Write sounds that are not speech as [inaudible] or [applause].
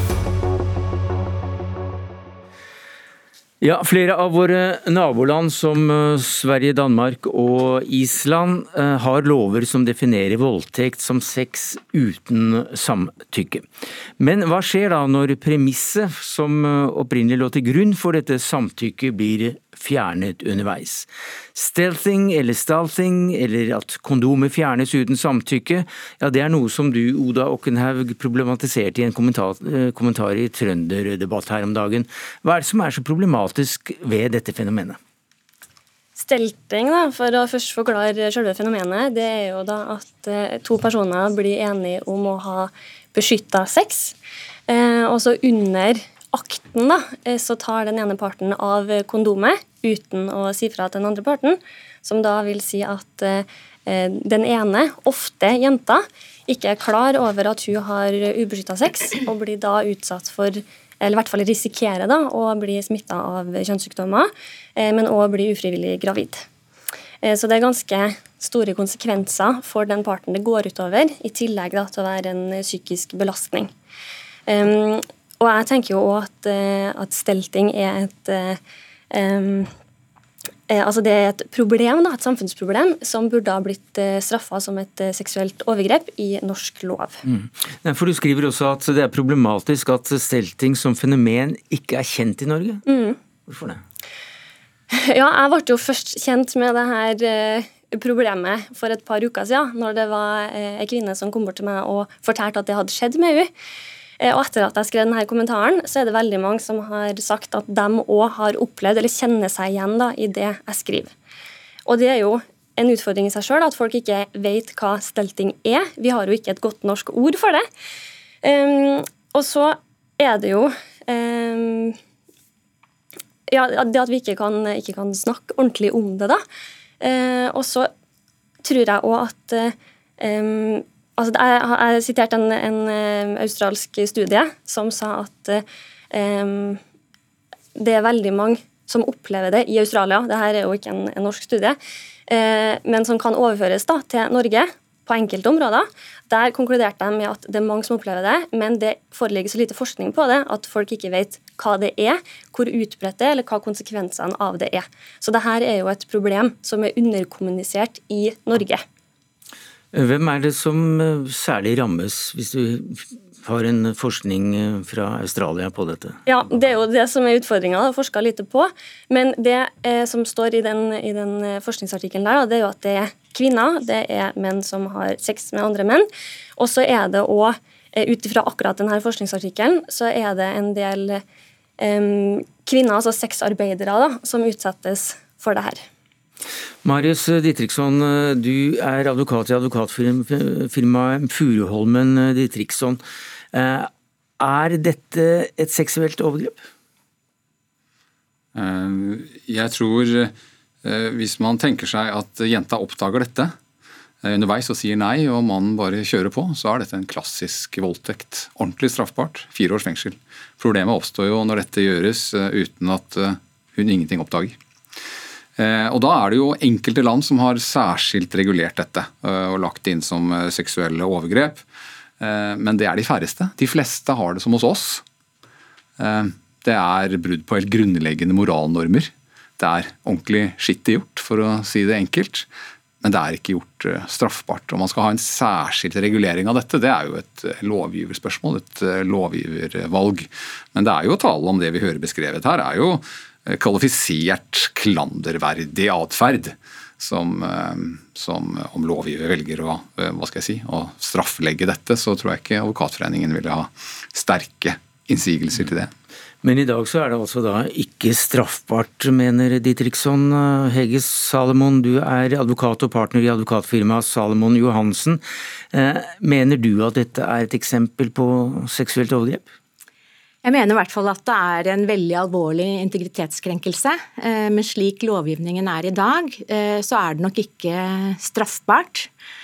Ja, Flere av våre naboland som eh, Sverige, Danmark og Island eh, har lover som definerer voldtekt som sex uten samtykke. Men hva skjer da når premisset som eh, opprinnelig lå til grunn for dette samtykket blir fjernet underveis. Stealthing eller stalthing, eller at kondomer fjernes uten samtykke, ja det er noe som du, Oda Okkenhaug, problematiserte i en kommentar, eh, kommentar i Trønderdebatt her om dagen. Hva er det som er så problematisk ved dette fenomenet? Stelting, da, for å først forklare selve fenomenet, det er jo da at eh, to personer blir enige om å ha beskytta sex. Eh, og så under akten da, eh, så tar den ene parten av kondomet uten å si fra til den andre parten, som da vil si at eh, den ene, ofte jenta, ikke er klar over at hun har ubeskytta sex, og blir da utsatt for eller i hvert fall risikerer da, å bli smitta av kjønnssykdommer, men òg bli ufrivillig gravid. Så det er ganske store konsekvenser for den parten det går utover, i tillegg da, til å være en psykisk belastning. Og jeg tenker jo òg at, eh, at, stelting er et um, altså Det er et problem, da, et samfunnsproblem som burde ha blitt straffa som et seksuelt overgrep i norsk lov. Mm. For Du skriver også at det er problematisk at stelting som fenomen ikke er kjent i Norge. Mm. Hvorfor det? [laughs] Ja, jeg ble jo først kjent med det her problemet for et par uker siden, når det var ei kvinne som kom bort til meg og fortalte at det hadde skjedd med henne. Eh, og etter at jeg skrev denne kommentaren, så er det veldig mange som har sagt at de òg har opplevd eller kjenner seg igjen da, i det jeg skriver. Og det er jo en utfordring i seg sjøl at folk ikke vet hva stelting er. Vi har jo ikke et godt norsk ord for det. Um, og så er det jo um, Ja, det at vi ikke kan, ikke kan snakke ordentlig om det, da. Uh, og så tror jeg òg at um, Altså, jeg har sitert en, en, en, australsk studie som sa at um, det er veldig mange som opplever det i Australia, dette er jo ikke en, en norsk studie, uh, men som kan overføres da, til Norge på enkelte områder. Der konkluderte de med at det er mange som opplever det, men det foreligger så lite forskning på det at folk ikke vet hva det er, hvor utbredt det er, eller hva konsekvensene av det er. Så dette er jo et problem som er underkommunisert i Norge. Hvem er det som eh, særlig rammes, hvis du har en forskning eh, fra Australia på dette? Ja, Det er jo det som er utfordringa, forska lite på. Men det eh, som står i den, i den eh, forskningsartikkelen der, det er jo at det er kvinner, det er menn som har sex med andre menn. Og så er det òg, ut ifra akkurat denne forskningsartikkelen, så er det en del eh, kvinner, altså sexarbeidere, da, som utsettes for det her. Marius Ditriksson, du er advokat i advokatfirmaet Furuholmen Ditriksson. Eh, er dette et seksuelt overgrep? Eh, jeg tror eh, hvis man tenker seg at jenta oppdager dette underveis og sier nei, og mannen bare kjører på, så er dette en klassisk voldtekt. Ordentlig straffbart. Fire års fengsel. Problemet oppstår jo når dette gjøres uten at hun ingenting oppdager. Eh, og Da er det jo enkelte land som har særskilt regulert dette eh, og lagt det inn som eh, seksuelle overgrep. Men det er de færreste. De fleste har det som hos oss. Det er brudd på helt grunnleggende moralnormer. Det er ordentlig skittig gjort, for å si det enkelt. Men det er ikke gjort straffbart. Om man skal ha en særskilt regulering av dette, det er jo et lovgiverspørsmål, et lovgivervalg. Men det er jo tale om det vi hører beskrevet her, er jo kvalifisert klanderverdig atferd. Som, eh, som, om lovgiver velger å, eh, hva skal jeg si, å strafflegge dette, så tror jeg ikke Advokatforeningen ville ha sterke innsigelser til det. Men i dag så er det altså da ikke straffbart, mener Ditriksson. Hege Salomon, du er advokat og partner i advokatfirmaet Salomon Johansen. Eh, mener du at dette er et eksempel på seksuelt overgrep? Jeg mener i hvert fall at det er en veldig alvorlig integritetskrenkelse. Eh, men slik lovgivningen er i dag, eh, så er det nok ikke straffbart.